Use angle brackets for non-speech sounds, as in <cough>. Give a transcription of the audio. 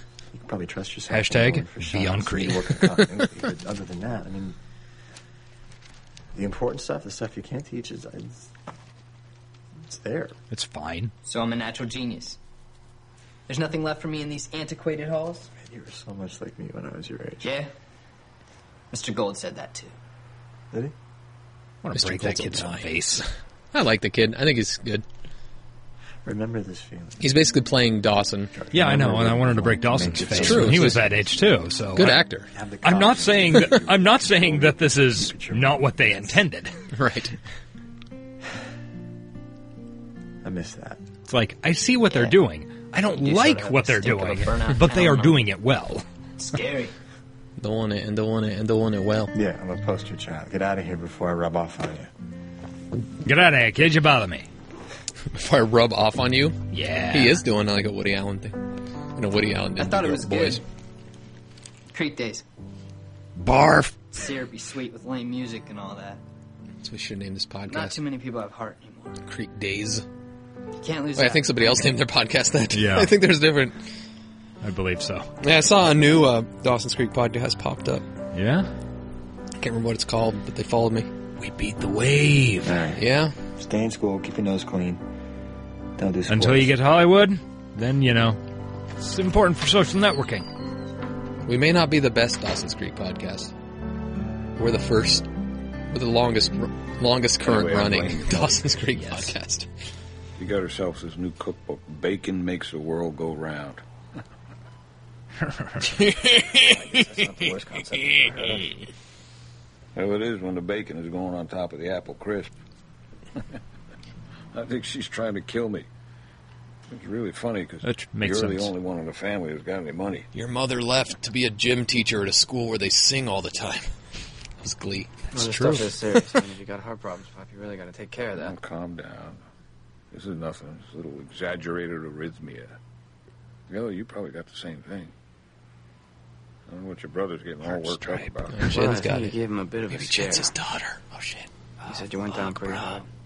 You can probably trust yourself. Hashtag when going for be shots on and Creed. work <laughs> on continuity, but other than that, I mean, the important stuff, the stuff you can't teach, is it's, it's there. It's fine. So I'm a natural genius. There's nothing left for me in these antiquated halls. You were so much like me when I was your age. Yeah. Mr. Gold said that too. Did he? I want to Mr. break that Gold's <laughs> kid's alive. face. I like the kid. I think he's good. Remember this feeling. He's basically playing Dawson. Yeah, I know, and I wanted to break Dawson's face. True. when he was that age too. So Good I- actor. I'm not saying that, I'm not saying that this is not what they intended. <laughs> Right. I miss that. It's like I see what they're doing. I don't You like sort of what they're stink of a doing, burnout but they town, are huh? doing it well. Scary. Don't want it, and don't want it, and don't want it well. Yeah, I'm a poster child. Get out of here before I rub off on you. Get out of here, kid! You bother me. If I rub off on you, Yeah. he is doing like a Woody Allen thing. You know, Woody Allen. Did I thought it New was York boys. Creep days. Barf. Syrupy sweet with lame music and all that. So we should name this podcast Not too many people have heart anymore. Creek Days. You can't lose. Wait, Oh, I that. think somebody else named their podcast that. <laughs> Yeah. I think there's different. I believe so. Yeah, I saw a new uh, Dawson's Creek podcast popped up. Yeah. I can't remember what it's called, but they followed me. We beat the wave. All right. Yeah. Stay in school. Keep your nose clean. Don't do Until you get to Hollywood, then you know it's important for social networking. We may not be the best Dawson's Creek podcast. We're the first, we're the longest, longest current Anyway, I'm running <laughs> blaming Dawson's Creek podcast. She got herself this new cookbook, Bacon Makes the World Go Round. Well, it is when the bacon is going on top of the apple crisp. <laughs> I think she's trying to kill me. It's really funny because That you're makes the sense. only one in the family who's got any money. Your mother left to be a gym teacher at a school where they sing all the time. It was glee. That's this true. Stuff is serious. I mean, if you got heart problems, Pop, you really got to take care of Now, <laughs> that. calm down. This is nothing. It's a little exaggerated arrhythmia. Yo, you probably got the same thing. I don't know what your brother's getting all worked up about. Well, I think you gave him a bit of Maybe a scare. Jen's his daughter. Oh shit. You said you Oh, went down pretty hard.